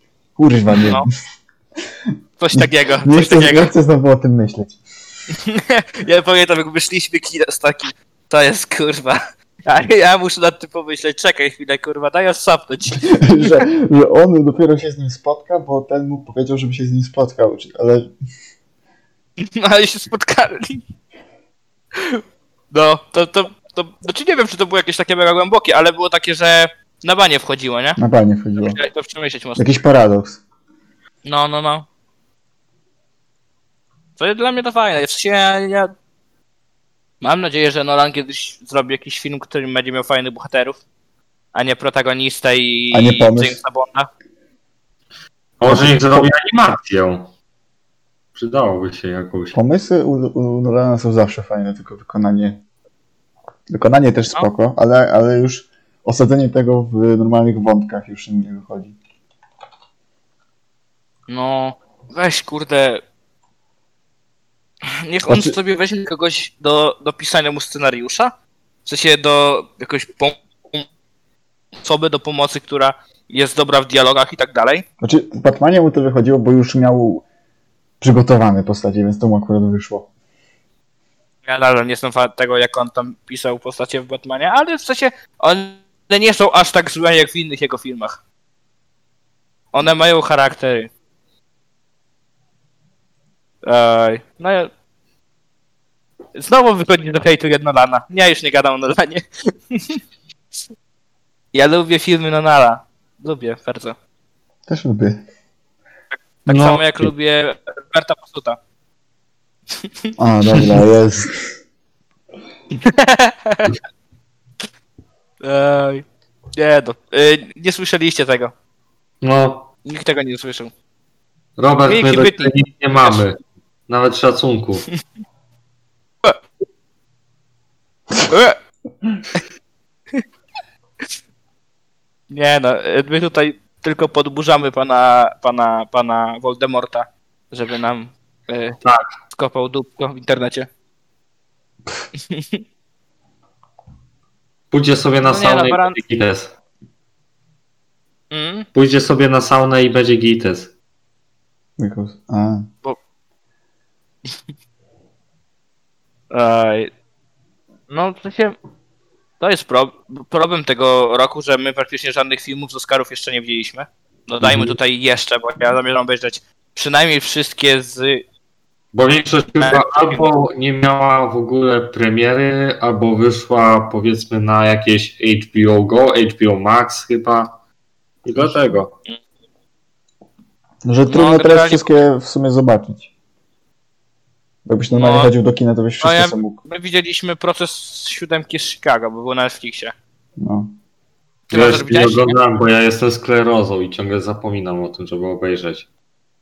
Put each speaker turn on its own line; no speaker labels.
Kurwa, nie
No,
wiem.
coś takiego,
Nie
coś
chcę,
takiego.
nie chcę znowu o tym myśleć.
Ja pamiętam, jak wyszliśmy kina z takim. To jest kurwa. Ja, ja muszę nad tym pomyśleć. Czekaj chwilę, kurwa, daj odsapnąć.
że, że on dopiero się z nim spotka, bo ten mu powiedział, żeby się z nim spotkał, czy- ale
No ale się spotkali. No, to, to, to. Znaczy nie wiem, czy to było jakieś takie mega głębokie, ale było takie, że na banie wchodziło, nie?
na banie wchodziło.
Musiałeś to przemyśleć mocno.
Jakiś paradoks.
No, no, no. To jest dla mnie to fajne. W sensie ja, ja... Mam nadzieję, że Nolan kiedyś zrobi jakiś film, który będzie miał fajnych bohaterów, a nie protagonistę i
A nie pomysł.
Jamesa Bonda.
Może niech zrobi animację. Przydałoby się jakąś.
Pomysły u, u Nolana są zawsze fajne, tylko wykonanie. Wykonanie też spoko, ale, ale już osadzenie tego w normalnych wątkach już im nie wychodzi.
No, weź kurde. Niech on
Znaczy-
sobie weźmie kogoś do, do pisania mu scenariusza. W sensie do jakoś pom- osoby do pomocy, która jest dobra w dialogach i tak dalej.
Znaczy, w Batmanie mu to wychodziło, bo już miał przygotowane postacie, więc to mu akurat wyszło.
Ja nadal nie jestem fan tego, jak on tam pisał postacie w Batmanie, ale w sensie one nie są aż tak złe jak w innych jego filmach. One mają charaktery. Ej, no ja... Znowu wychodzi do hejtu jedno Lana. Ja już nie gadam o Nolanie. ja lubię filmy Nolana. Lubię, bardzo.
Też lubię.
Tak
No.
samo jak lubię Roberta Pasuta.
A, dobra, jest.
Ej, nie no. Ej, nie słyszeliście tego.
No,
Nikt tego nie słyszał.
Robert, my
Wielki
do
bytnik.
ciebie nic nie mamy. Nawet szacunku.
Nie no, my tutaj tylko podburzamy pana, pana, pana Voldemorta, żeby nam y, skopał dupko w internecie.
Pójdzie sobie na
No nie, no,
saunę i
Baran-
będzie gites.
Mm?
Pójdzie sobie na saunę i będzie gites.
Nikos. A,
Ej, no w sensie, to jest pro, problem tego roku, że my praktycznie żadnych filmów z Oscarów jeszcze nie widzieliśmy. Dodajmy
Mhm.
tutaj jeszcze, bo ja zamierzam obejrzeć przynajmniej wszystkie z
Bo
Tak.
większość chyba albo nie miała w ogóle premiery, albo wyszła powiedzmy na jakieś HBO Go, HBO Max chyba. I dlatego.
No, że trudno teraz
generalnie-
wszystkie w sumie zobaczyć. Bo Jakbyś normalnie
No.
chodził do kina, to byś wszystko
ja-
sam mógł.
My widzieliśmy proces z siódemki z Chicago, bo był na Netflixie.
No.
Ty
Ja
Mazur,
się nie
widziałeś, nie?
oglądam, bo ja jestem sklerozą i ciągle zapominam o tym, żeby obejrzeć.